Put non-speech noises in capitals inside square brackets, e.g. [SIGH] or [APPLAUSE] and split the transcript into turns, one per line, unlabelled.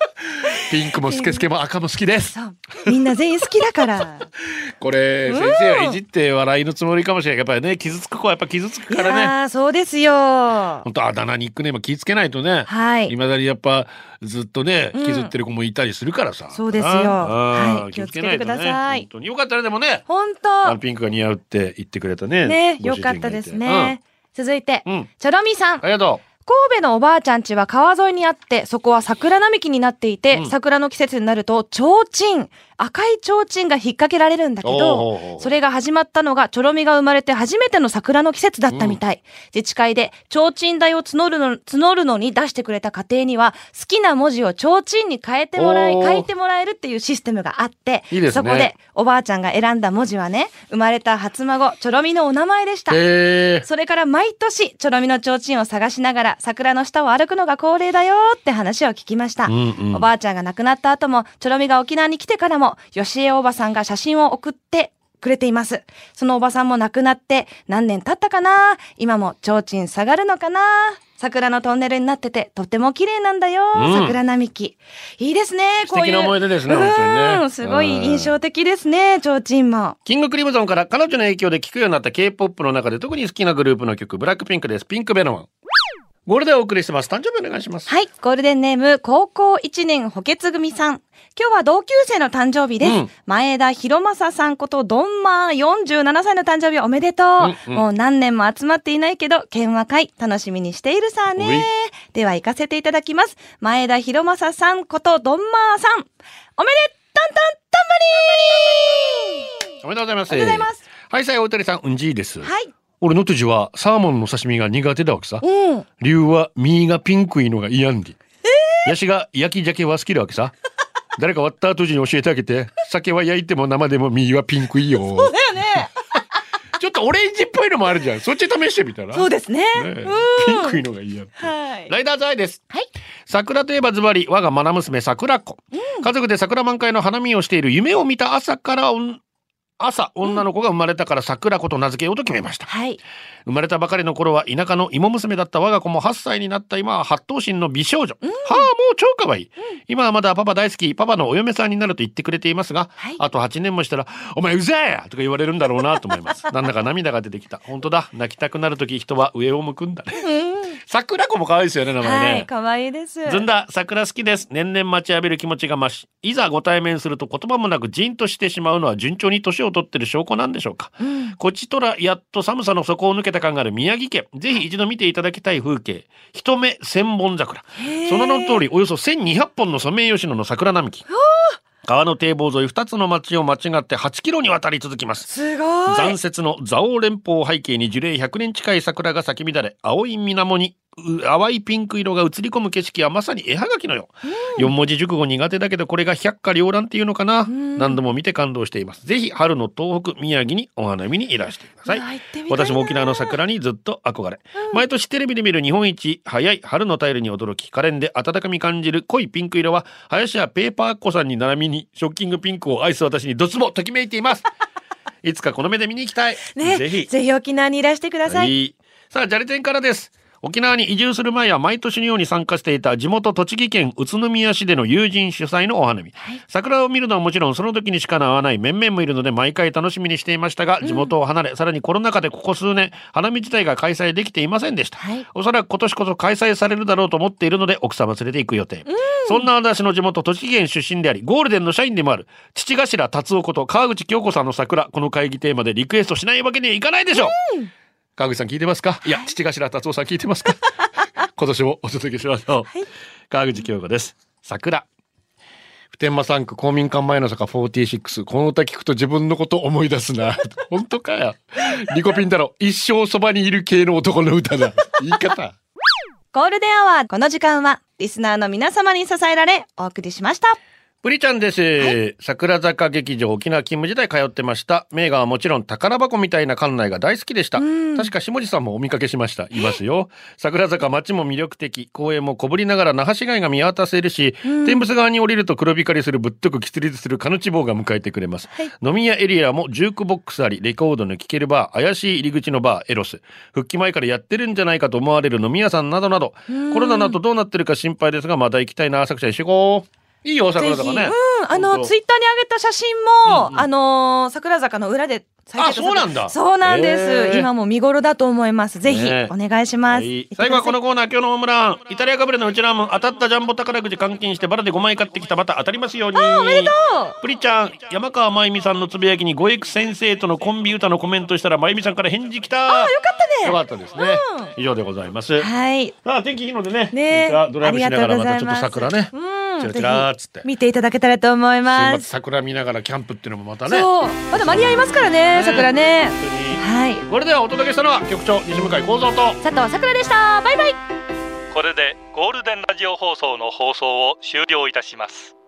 ピンクも透け透けも赤も好き
[LAUGHS]
です
そう。みんな全員好き
[LAUGHS]
だから。
これ先生はいじって笑いのつもりかもしれないやっぱりね傷つく子はやっぱ傷つく
い
からね
やー、そうですよ。
本当あだ名ニックネーム気ぃつけないとね、
はい
まだにやっぱずっとね
ん
引きずってる子もいたりするからさ、
そうですよ
な
はい
うん
気をつけてください
気をつけなとね本当によかったらでもね
本
あ
当
の。ピンクが似合うって言ってくれたね
ね、
ご
よ
主人
か
がい
ってたですね。続いて、
うん、うん
チョロミさん
あ。りがと
神戸のおばあちゃん家は川沿いにあって、そこは桜並木になっていて、
うん
桜の季節になると、提灯、赤い提灯が引っ掛けられるんだけ
おうおうお
ど
う、
それが始まったのが、チョロミが生まれて初めての桜の季節だったみたい。自治会で、提灯代を募るの、募るのに出してくれた家庭には、好きな文字を提灯に変えてもらい、
おー
書いてもらえるっていうシステムがあって、
いいですね
そこで、おばあちゃんが選んだ文字はね、生まれた初孫、チョロミのお名前でした
う。へえ
それから毎年、チョロミの提灯を探しながら、桜の下を歩くのが恒例だよって話を聞きました。
うんうん
おばあちゃんが亡くなった後も、チョロミが沖縄に来てからも、吉江おばさんが写真を送って、くれています。そのおばさんも亡くなって何年経ったかな今も提灯下がるのかな桜のトンネルになっててとても綺麗なんだよ、
うん
桜並木。いいですね、こうい
素敵
う。
な思い出ですね本当にね
うん、すごい印象的ですね、提灯も。
キングクリムゾンから彼女の影響で聴くようになった K-POP の中で特に好きなグループの曲、ブラックピンクです。ピンクベロマン。ゴールデンお送りしてます。誕生日お願いします。
はい、ゴールデンネーム、高校1年補欠組さん。今日は同級生の誕生日です。
うん
前田博正さんことドンマー47歳の誕生日おめでとう。
うんうん
もう何年も集まっていないけど、県話会楽しみにしているさ
おい
ね。では行かせていただきます。前田博正さんことドンマーさん。おめでたんたんたんぶり
おめでとうございます。
おめでとうございます。
はい、さい、おたりさん、うんじいです。
はい。
俺の手はサーモンの刺身が苦手だわけさ。
うん。
理由は、身がピンクいのが嫌んで。ヤシが焼き鮭は好きだわけさ。 [LAUGHS] 誰か割った後に教えてあげて。酒は焼いても生でも身はピンクいよ。
だよね。
ちょっとオレンジっぽいのもあるじゃん。そっち試してみたら。
そうですね。
ねえ
うん
ピンクいのが嫌って。
はい。
ライダーズアイです。
はい。
桜といえばズバリ、我が愛娘桜子。家族で桜満開の花見をしている夢を見た朝からおん朝、女の子が生まれたから桜子と名付けようと決めました。
はい。
生まれたばかりの頃は田舎の芋娘だった我が子も8歳になった今は八頭身の美少女。はあ、もう超可愛い。今はまだパパ大好き、パパのお嫁さんになると言ってくれていますが、
はい
あと8年もしたら、お前うぜえとか言われるんだろうなと思います。なんだか涙が出てきた。本当だ。泣きたくなるとき人は上を向くんだね。桜子も可愛いですよね、名前ね。
はい。かわいいです。
ずんだ桜好きです年々待ちわびる気持ちが増しいざご対面すると言葉もなくじんとしてしまうのは順調に年を取ってる証拠なんでしょうか、こちとらやっと寒さの底を抜けた感がある宮城県ぜひ一度見ていただきたい風景一目千本桜その名の通りおよそ1200本のソメイヨシノの桜並木川の堤防沿い2つの町を間違って8キロにわたり続きます
すごい。
残雪の蔵王連峰を背景に樹齢100年近い桜が咲き乱れ青い水面にう淡いピンク色が映り込む景色はまさに絵はがきのよう、4文字熟語苦手だけどこれが百花繚乱っていうのかな、何度も見て感動していますぜひ春の東北宮城にお花見にいらしてください私も沖縄の桜にずっと憧れ、毎年テレビで見る日本一早い春の便りに驚き可憐で温かみ感じる濃いピンク色は林家ペーパー子さんに並びにショッキングピンクを愛す私にドツボときめいてい [LAUGHS] ますいつかこの目で見に行きたい、
ね、
ぜ
ぜひ
ひ
沖縄にいらしてくださ
は
い。
い。さあ、ジャリテンからです。沖縄に移住する前は毎年のように参加していた地元栃木県宇都宮市での友人主催のお花見、桜を見るのはもちろんその時にしか会わない面々もいるので毎回楽しみにしていましたが地元を離れ、さらにコロナ禍でここ数年花見自体が開催できていませんでした、おそらく今年こそ開催されるだろうと思っているので奥様連れて行く予定、そんな私の地元栃木県出身でありゴールデンの社員でもある父頭達夫こと川口京子さんの桜この会議テーマでリクエストしないわけにはいかないでしょう、川口さん聞いてますかいや、父頭達夫さん聞いてますか今年もお届けしましょう。川口京子です。桜。普天間産区公民館前の坂46。この歌聞くと自分のこと思い出すな。 [LAUGHS] 本当かよ。リコピンだろ。一生そばにいる系の男の歌だ。言い方。
ゴールデンアワー、この時間は、リスナーの皆様に支えられ、お送りしました。
プリちゃんです、桜坂劇場沖縄勤務時代通ってました名画はもちろん宝箱みたいな館内が大好きでした確か下地さんもお見かけしましたいますよ桜坂街も魅力的公園も小ぶりながら那覇市街が見渡せるし天仏側に降りると黒光りするぶっとくきつりするカヌチ坊が迎えてくれます、飲み屋エリアもジュークボックスありレコードの聴けるバー怪しい入り口のバーエロス復帰前からやってるんじゃないかと思われる飲み屋さんなどなどコロナだとどうなってるか心配ですがまた行きたいな作者一緒こういいよ
ぜ
桜
ひ、
坂
うん
ね。、
あ
本
の、
当
ツイッターに上げた写真も、あのー、桜坂の裏で採
あ
決され
そうなんだ
そうなんで
へー
す。今も見頃だと思います。ぜひ
ね、
お願いします。
はい
行ってください
最後はこのコーナー今日のホームランイタリアかぶれのうちラーメン当たったジャンボ宝くじ換金してバラで5枚買ってきたまた当たりますようにおめでとうプリちゃん山川真由美さんのつぶやきに五育先生とのコンビ歌のコメントしたら真由美さんから返事きたあよかったねよかったですね、以上でございます、
はい。
さあ天気いいのでねこ
ね
んにちはドライブしながらま
あ
たち
り
ょっ
が
と
とうご
桜
ざいます
ね
うん
チラチラーっつって
見ていただけたらと思い
週末
ます。
桜見ながらキャンプっていうのもまたね本
そう。まだ間に合いますからね、桜ね。
当に
はい。
これではお届けしたのは局長西向井光三と
佐藤桜でした。バイバイ。
これでゴールデンラジオ放送の放送を終了いたします